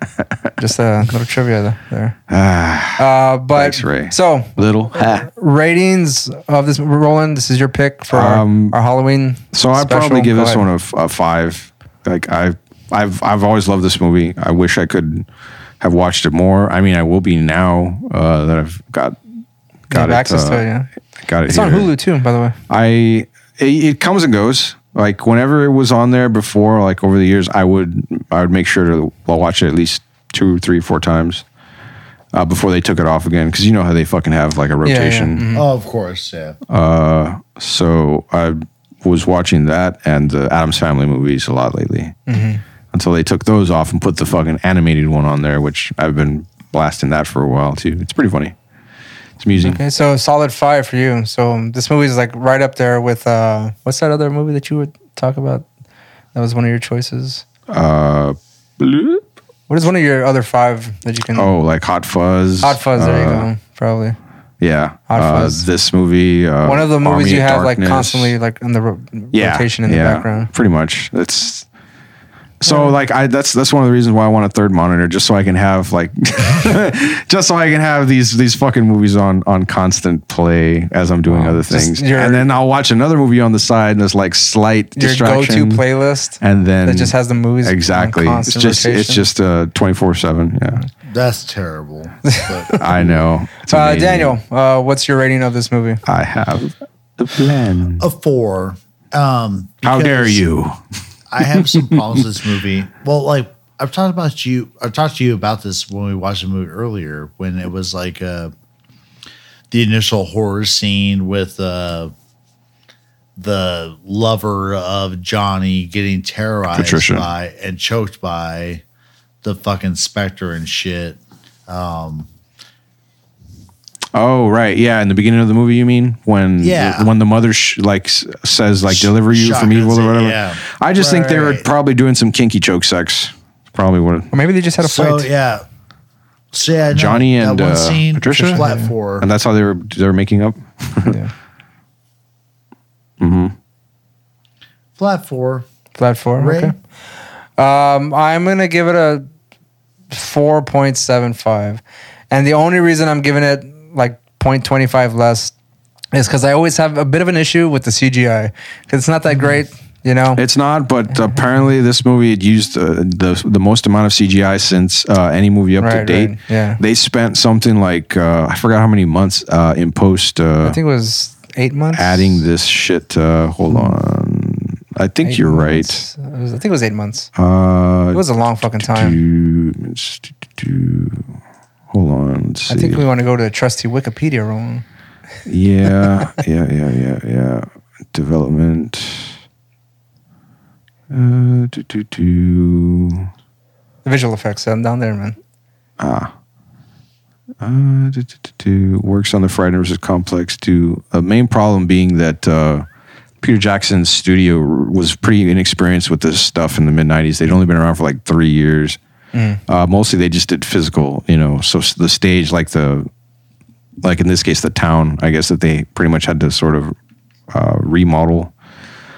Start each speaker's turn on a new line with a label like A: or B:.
A: Just a little trivia there.
B: ah,
A: Uh, but
B: Thanks, Ray.
A: so
B: little. Ah.
A: ratings of this, Roland. This is your pick for our-
B: Um,
A: our, Halloween.
B: So I
A: special.
B: probably give
A: Go
B: this
A: ahead.
B: one a, f- a five. Like I, I've I've always loved this movie. I wish I could have watched it more. I mean, I will be now uh, that I've got
A: You
B: got
A: have
B: it,
A: access
B: uh,
A: to it. Yeah,
B: got it.
A: it's on
B: here.
A: Hulu too, by the way.
B: I it, it comes and goes. Like whenever it was on there before, like over the years, I would I would make sure to watch it at least two, three, four times uh, before they took it off again. Because you know how they fucking have like a
A: yeah, Mm-hmm.
B: rotation.
C: Oh, of course. Yeah.
B: Uh, so I was watching that and the Adams Family movies
A: Mm-hmm.
B: a lot lately until they took those off and put the fucking animated one on there, which I've been blasting that for a while too. It's pretty funny. It's amusing.
A: Okay, so solid five for you. So um, this movie is like right up there with uh, what's that other movie that you would talk about? That was one of your choices.
B: Uh, bloop.
A: What is one of your other five that you can?
B: oh, like Hot Fuzz.
A: Hot Fuzz. There
B: uh,
A: you go. Probably
B: Yeah.
A: Hot
B: Uh,
A: Fuzz.
B: this movie. Uh,
A: one of the movies
B: Army
A: you
B: of
A: have like
B: Darkness.
A: constantly like in the ro- rotation in the background.
B: Pretty much. That's so like I that's that's one of the reasons why I want a third monitor, just so I can have like just so I can have these these fucking movies on on constant play as I'm doing other things.
A: your-
B: And then I'll watch another movie on the side and it's like slight
A: Your go-to
B: distraction.
A: playlist
B: and then
A: that just has the movies on
B: Exactly. It's
A: constant
B: just it's
A: rotation.
B: just uh twenty four seven. Yeah.
C: That's terrible. But
B: I know. It's
A: Uh,
B: amazing.
A: Daniel, uh, what's your rating of this movie?
B: I have the plan.
C: a four. Um,
B: How dare
C: because
B: you?
C: I have some problems with this movie. Well, like I've talked about you. I've talked to you about this when we watched the movie earlier, when it was like uh, the initial horror scene with uh, the lover of Johnny getting terrorized
B: Patricia.
C: by and choked by the fucking specter and shit. Um,
B: Oh right, yeah. In the beginning of the movie, you mean when
C: Yeah.
B: when the mother sh- like s- says like deliver you from
C: shotguns
B: evil
C: it,
B: or whatever.
C: yeah.
B: I just think they were
C: Right.
B: probably doing some kinky choke sex. Probably what
A: Or maybe they just had a
C: so
A: fight.
C: yeah, so yeah, no,
B: Johnny and
C: that one
B: uh,
C: scene,
B: Patricia,
C: the flat four.
B: and that's how they were they were making up.
A: Yeah.
B: hmm
C: flat four.
A: Flat four.
C: Ray?
A: Okay. Um, I'm gonna give it a four point seven five, and the only reason I'm giving it like 0.25 less is because I always have a bit of an issue with the CGI because it's not that
C: Mm-hmm.
A: great. You know,
B: It's not, but apparently this movie had used uh, the the most amount of CGI since uh, any movie up to
A: Right,
B: date.
A: right, yeah.
B: They spent something like uh, I forgot how many months uh, in post. Uh,
A: I think it was eight months.
B: adding this shit. Uh, hold on, I think
A: Eight
B: you're
A: months. It was- I think it was eight months.
B: right. Uh,
A: It was a long fucking time.
B: do- let's do- do- do- hold on. Let's see.
A: I think we want to go to the trusty Wikipedia room.
B: yeah, yeah, yeah, yeah, yeah. Development. Uh, do, do, do.
A: The visual effects down down there, man.
B: Ah. Uh, do, do, do, do. Works on the Friday versus Complex. To a main problem being that uh, Peter Jackson's studio r- was pretty inexperienced with this stuff in the mid '90s. They'd only been around for like three years. Uh, mostly, they just did physical, you know. So s- the stage, like the, like in this case, the town. I guess that they pretty much had to sort of uh, remodel.